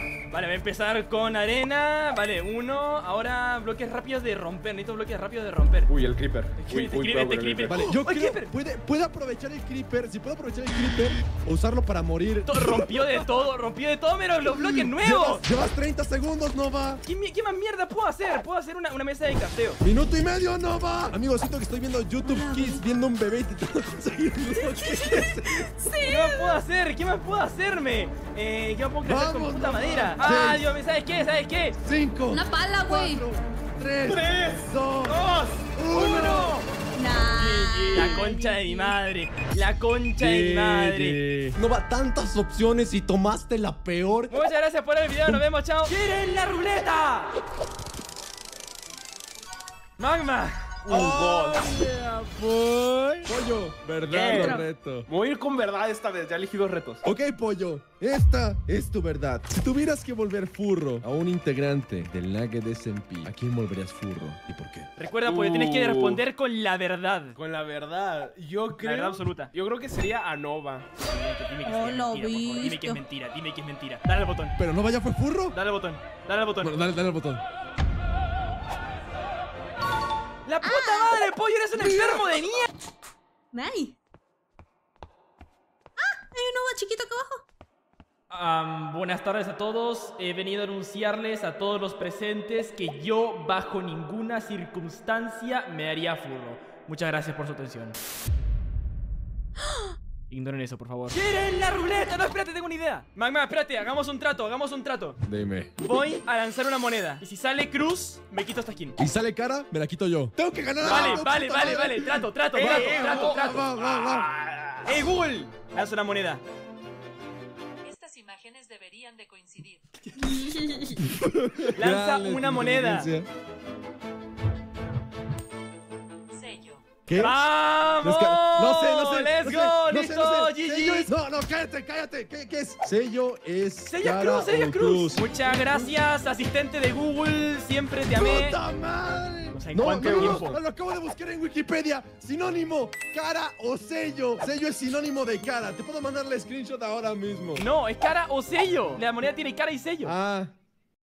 Vale, voy a empezar con arena. Vale, uno. Ahora bloques rápidos de romper. Necesito bloques rápidos de romper. Uy, el creeper. Uy, uy, creeper, con creeper. Vale, yo ¡Ay, creo creeper! puede, puede aprovechar el creeper. Si puede aprovechar el creeper o usarlo para morir. To- Rompió de todo, rompió de todo, menos los bloques nuevos. Llevas, llevas 30 segundos, Nova. ¿Qué, más mierda puedo hacer? Puedo hacer una, una mesa de crafteo. Minuto y medio, Nova. Amigo, siento que estoy viendo YouTube Kids, viendo un bebé intentando conseguir bloques. ¿Qué más puedo hacer? ¿Qué más puedo hacerme? Eh, ¿Qué más puedo crecer con Vamos, puta Nova. madera? Ah, Seis. Dios mío, ¿sabes qué? ¿Sabes qué? 5, Una pala, güey. 4, 3, ¡Tres! 2, ¡Dos! 1. Nah. La concha de mi madre. La concha de mi madre. Nova, tantas opciones y tomaste la peor. Muchas gracias por el video, nos vemos, chao. ¡Giren la ruleta! Magma. ¡Un gol! Pollo, verdad ¿Qué? o reto. Voy a ir con verdad esta vez, ya elegí dos retos. Ok, pollo, esta es tu verdad. Si tuvieras que volver furro a un integrante del Nugget SMP, ¿a quién volverías furro y por qué? Recuerda, pues tienes que Uh. responder con la verdad. Con la verdad, yo creo. verdad absoluta. Yo creo que sería a Nova. Dime que Oh, es lo mentira. Dime que es mentira, dime que es mentira. Dale al botón, Pero Nova ya fue furro. dale al botón, dale al botón. Bueno, dale, dale al botón. ¡La puta madre, pollo! ¡Eres un enfermo de mierda! Nay. Ah, hay un nuevo chiquito acá abajo. Am, buenas tardes a todos. He venido a anunciarles a todos los presentes que yo, bajo ninguna circunstancia, me haría furro. Muchas gracias por su atención. Ignoren eso, por favor. ¡Quieren la ruleta! No, espérate, tengo una idea. Magma, espérate, hagamos un trato, hagamos un trato. Dime. Voy a lanzar una moneda. Y si sale cruz, me quito esta skin. Y sale cara, me la quito yo. Tengo que ganar. Vale, algo, vale, vale, madre. vale. Trato, trato, Eh, trato, eh, trato, oh, trato. Va, va, va. ¡Ey, Google! Lanza una moneda. Estas imágenes deberían de coincidir. Lanza Dale, una moneda. ¿Qué? ¡Vamos! No sé, no sé. ¡Let's no sé, go! ¡Listo! GG. No, no, cállate, cállate. ¿Qué, qué es? Sello es. Sello cara Cruz, sello o Cruz. Muchas gracias, asistente de Google. Siempre te amé. ¡Puta madre! O sea, ¿en no, cuánto no, tiempo? no, lo acabo de buscar en Wikipedia. Sinónimo, cara o sello. Sello es sinónimo de cara. Te puedo mandar la screenshot ahora mismo. No, es cara o sello. La moneda tiene cara y sello. Ah,